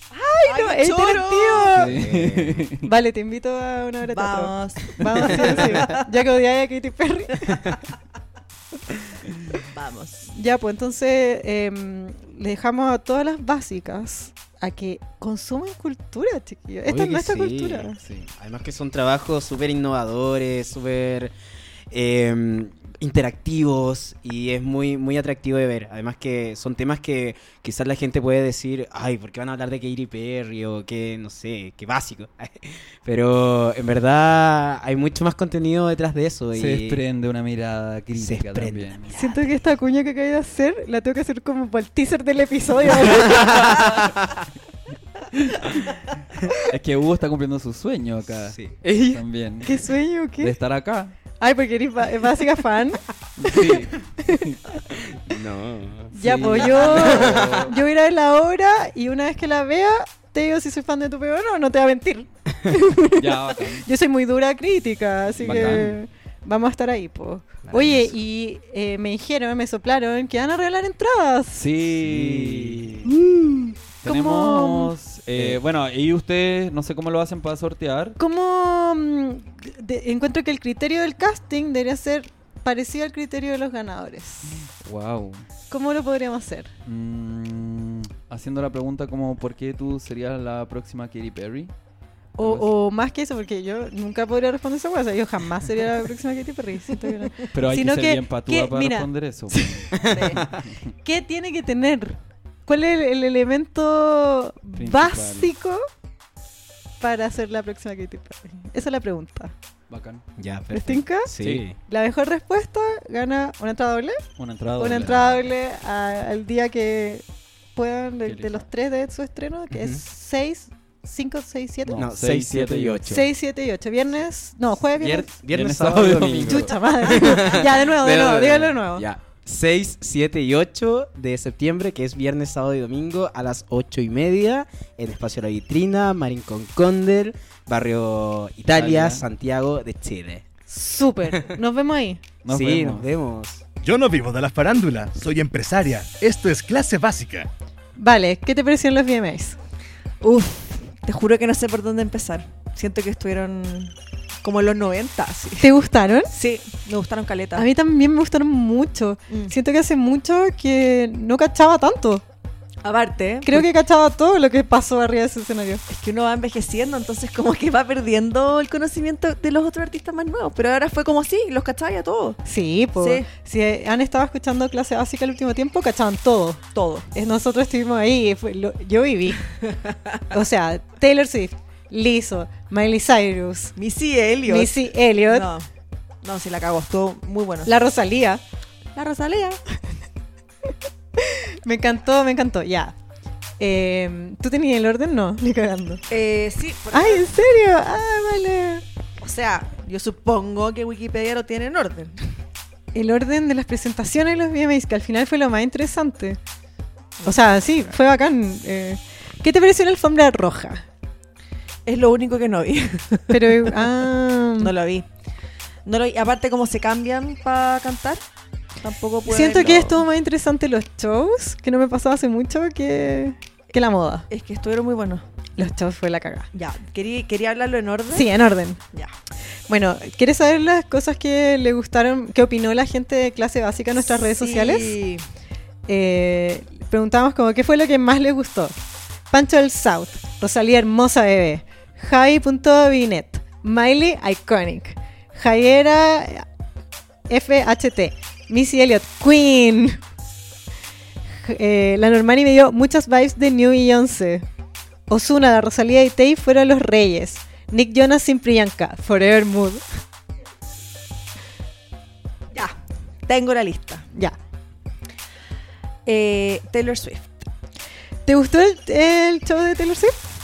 Ay, no, es choro. divertido. Eh, Sí. Vale, te invito a una hora de teatro. Vamos. Vamos, sí, sí. Ya que odiáis a Katy Perry. Vamos. Ya, pues entonces em, le dejamos a todas las básicas a que consuman cultura, chiquillos. Esta Oye es que nuestra sí. cultura. Sí. Además que son trabajos súper innovadores, súper eh, interactivos y es muy, muy atractivo de ver. Además que son temas que quizás la gente puede decir, ay, ¿por qué van a hablar de Katy Perry o qué, no sé, qué básico? Pero en verdad hay mucho más contenido detrás de eso. Se y desprende una mirada crítica se desprende también. también. Siento que esta cuña que acabé de hacer la tengo que hacer como para el teaser del episodio. Es que Hugo está cumpliendo su sueño acá. Sí. Ey, También. ¿Qué sueño? De este. ¿Qué? estar acá. Ay, porque eres ba- básica fan. Sí. No. Ya, Sí. pues yo, yo voy a ir a ver la obra y una vez que la vea, te digo si soy fan de tu peor o no, no te voy a mentir. ya, bacán. Yo soy muy dura crítica, así que Bacán. vamos a estar ahí, po. Maravilloso. Oye, y eh, me dijeron, me soplaron que van a regalar entradas. Sí. ¿cómo? Tenemos. eh, bueno, y ustedes, no sé cómo lo hacen para sortear. ¿Cómo mm, de- encuentro que el criterio del casting debería ser parecido al criterio de los ganadores? Wow. ¿Cómo lo podríamos hacer? Mm, haciendo la pregunta como ¿por qué tú serías la próxima Katy Perry? O, o más que eso, porque yo nunca podría responder esa cosa. yo jamás sería la próxima Katy Perry. siento que no. Pero hay Sino que ser que- bien patúa que- para mira. responder eso. ¿Qué tiene que tener? ¿Cuál es el, el elemento Principal. básico para ser la próxima Katy Perry? Esa es la pregunta. Bacán. Ya, ¿Les perfecto. tinca? Sí. La mejor respuesta gana una entrada doble. Una entrada. Una doble. entrada doble a- al día que puedan, de, Que de los tres de su estreno, que es Ujú. 6, 5, 6, 7. No, seis, 6, siete 7 y y 8. 6, 7 y 8. Viernes. No, jueves, Vier- viernes. Viernes, sábado y domingo. Chucha madre. ya, de nuevo, de, nuevo, dígalo de nuevo. Ya. 6, 7 y 8 de septiembre, que es viernes, sábado y domingo, a las 8 y media, en Espacio La Vitrina, Marín con Condel, Barrio Italia, Italia. Santiago de Chile. Súper. Nos vemos ahí. Nos sí, vemos. nos vemos. Yo no vivo de la farándula, soy empresaria. Esto es clase básica. Vale, ¿qué te parecieron los VMAs? Uf, te juro que no sé por dónde empezar. Siento que estuvieron como en los 90, sí. ¿Te gustaron? Sí, me gustaron A caletas. mí también me gustaron mucho. Mm. Siento que hace mucho que no cachaba tanto. Aparte, Creo que cachaba todo lo que pasó arriba de ese escenario. es que uno va envejeciendo, entonces como que va perdiendo el conocimiento de los otros artistas más nuevos. Pero ahora fue como así, los cachai a todos. Sí, pues. Sí. Si eh, han estado escuchando clase básica el último tiempo, cachaban todo. Todo. Es- Nosotros estuvimos ahí, fue lo- yo viví. O sea, Taylor Swift, Lizzo, Miley Cyrus, Missy Elliot. Missy Elliot, No, no, sí la cagó, estuvo muy bueno. la Rosalía. La Rosalía. Me encantó, me encantó, ya. Eh, ¿Tú tenías el orden? No, ni cagando. Eh, sí, por- ¡Ay, en serio! ¡Ah, vale! o sea, yo supongo que Wikipedia lo tiene en orden. El orden de las presentaciones de los VMAs, que al final fue lo más interesante. O sea, sí, fue bacán. eh. ¿Qué te pareció la alfombra roja? Es lo único que no vi. Pero, ah, No lo vi. No lo vi. Aparte, como se cambian para cantar, tampoco puedo. siento que verlo. estuvo más interesante los shows, que no me pasaba hace mucho, que, que la moda. Es que estuvieron muy buenos. Los shows fue la cagada. Ya, quería, quería hablarlo en orden. Sí, en orden. Ya. Bueno, ¿quieres saber las cosas que le gustaron, que opinó la gente de clase básica en nuestras redes Sí. sociales? eh, preguntamos como qué fue lo que más les gustó. Pancho del South, Rosalía Hermosa Bebé, Javi.binet, Miley Iconic, Javiera eh, FHT, Missy Elliott, Queen. J- eh, la Normani me dio muchas vibes de New Beyoncé. Osuna, la Rosalía y Tay fueron los reyes. Nick Jonas sin Priyanka, Forever Mood. Ya. Tengo la lista. Ya. Eh, Taylor Swift. ¿Te gustó el, el show de Taylor Swift?